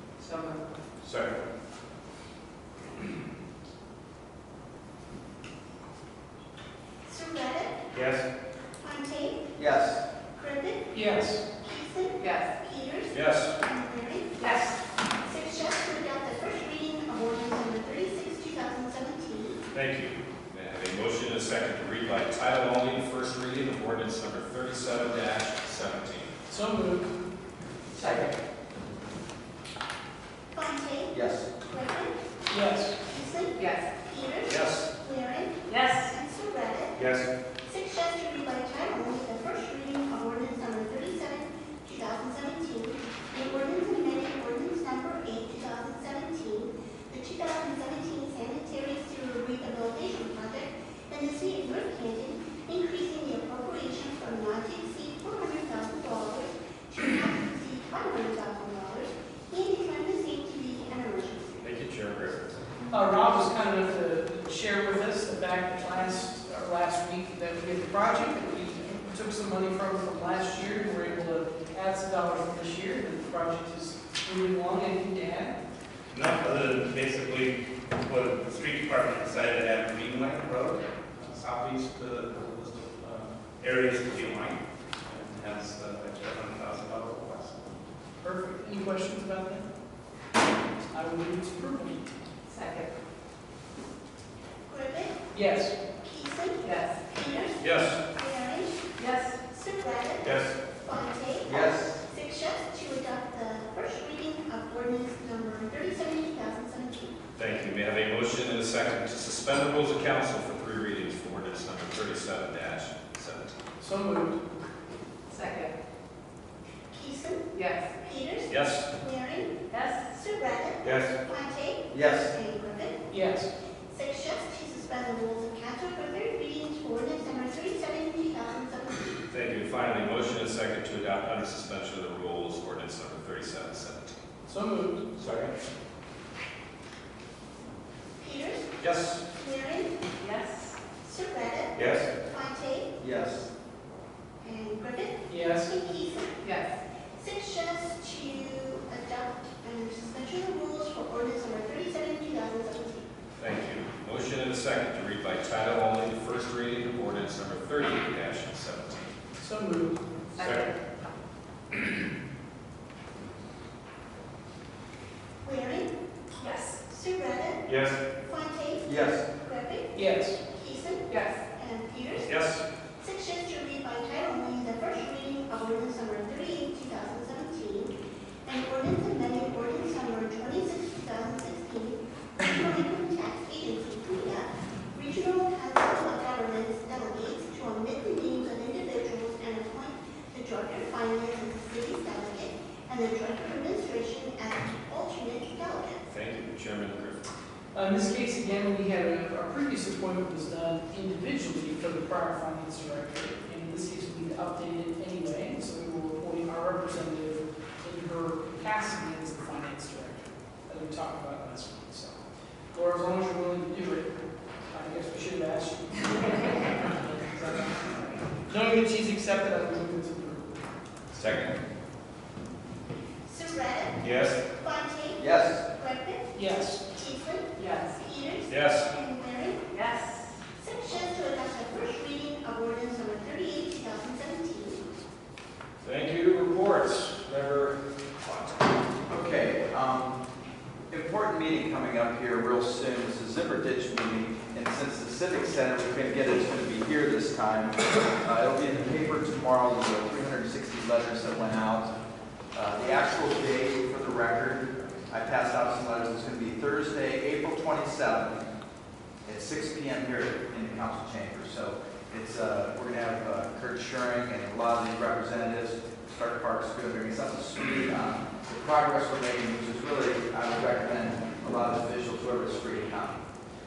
So moved. Second. Sir Reddick, Yes. Fontaine, Yes. Griffin, Yes. Peterson, Yes. Peters, Yes. Montgomery. Yes. Six yes to adopt the first reading of ordinance number 36, 2017. Thank you. May I have a motion and a second to read by title only, the first reading of ordinance number thirty-seven seventeen? So moved. Second. Fontaine, Yes. Griffin, Yes. Peterson, Yes. Peters, Yes. Waring, Yes. and Sir Reddick. Yes. Six yes to read by title only the first reading of ordinance number 37, 2017. The ordinance amending ordinance number 8, 2017, the 2017 sanitary sewer rehabilitation project in the city of North Canton, increasing the appropriation from not to exceed $400,000 to not to exceed $500,000, and declaring the same to be an emergency. Thank you, Chair Griffin. Uh, Rob was kind enough to share with us the fact that last, or last week that we did the project, that we took some money from from last year, and we're able to add some dollars from this year, and the project is moving along, and to add. No, other than basically what the street department decided to add Greenway Road, uh, southeast uh, list of uh, areas to be lined, and has uh, a hundred thousand dollar request. Perfect. Any questions about that? I will move to approval. Second. Griffin, Yes. Peterson, Yes. Peters, Yes. Waring, Yes. Surratt, Yes. Fontaine, Yes. Six yes to adopt the first reading of ordinance number 37, 2017. Thank you. May I have a motion and a second to suspend the rules of council for three readings for ordinance number thirty-seven seventeen? So moved. Second. Peterson, Yes. Peters, Yes. Waring, Yes. Surratt, Yes. Fontaine, Yes. and Griffin. Yes. Six yes to suspend the rules of council for third reading to ordinance number 37, 2017. Thank you. Finally, motion and a second to adopt under suspension of the rules ordinance number thirty-seven seventeen? So moved. Second. Peters, Yes. Waring, Yes. Surratt, Yes. Fontaine, Yes. and Griffin. Yes. And Peterson. Yes. Six yes to adopt and suspension of rules for ordinance number 37, 2017. Thank you. Motion and a second to read by title only the first reading of ordinance number thirty-eight seventeen. So moved. Second. Waring, Yes. Surratt, Yes. Fontaine, Yes. Griffin, Yes. Peterson, Yes. and Peters. Yes. Six yes to read by title only the first reading of ordinance number 38, 2017, and ordinance amending ordinance number 26, 2016, Department Tax Agency, CUDA, Regional Council of Governments delegates to omit the names of individuals and appoint the Director of Finance as the city's delegate and the Director of Administration as alternate delegate. Thank you, Chairman Griffin. Uh, In this case, again, we had, a- our previous appointment was done individually for the prior finance director, and in this case, we updated it anyway, so we will appoint our representative in her capacity as the finance director, as we talked about last week, so. Laura, as long as you're willing to do it, I guess we should have asked you. Knowing that she's accepted, I would move it to her. Second. Surratt, Yes. Fontaine, Yes. Griffin, Yes. Peterson, Yes. Peters, Yes. and Waring. Yes. Six yes to adopt the first reading of ordinance number 38, 2017. Thank you. Reports, member Fontaine. Okay, um, important meeting coming up here real soon. It's the Zimmer Ditch meeting, and since the Civic Center, we couldn't get it, it's gonna be here this time. Uh, it'll be in the paper tomorrow, there's uh, 360 letters that went out. Uh, the actual date for the record, I passed out some letters, it's gonna be Thursday, April 27th, at 6 PM here in the council chamber. So it's, uh, we're gonna have uh, Kurt Schering and a lot of these representatives, Stark Park School, bringing us up to speed on the progress we're making, which is really, I would recommend a lot of officials, whoever's free to come.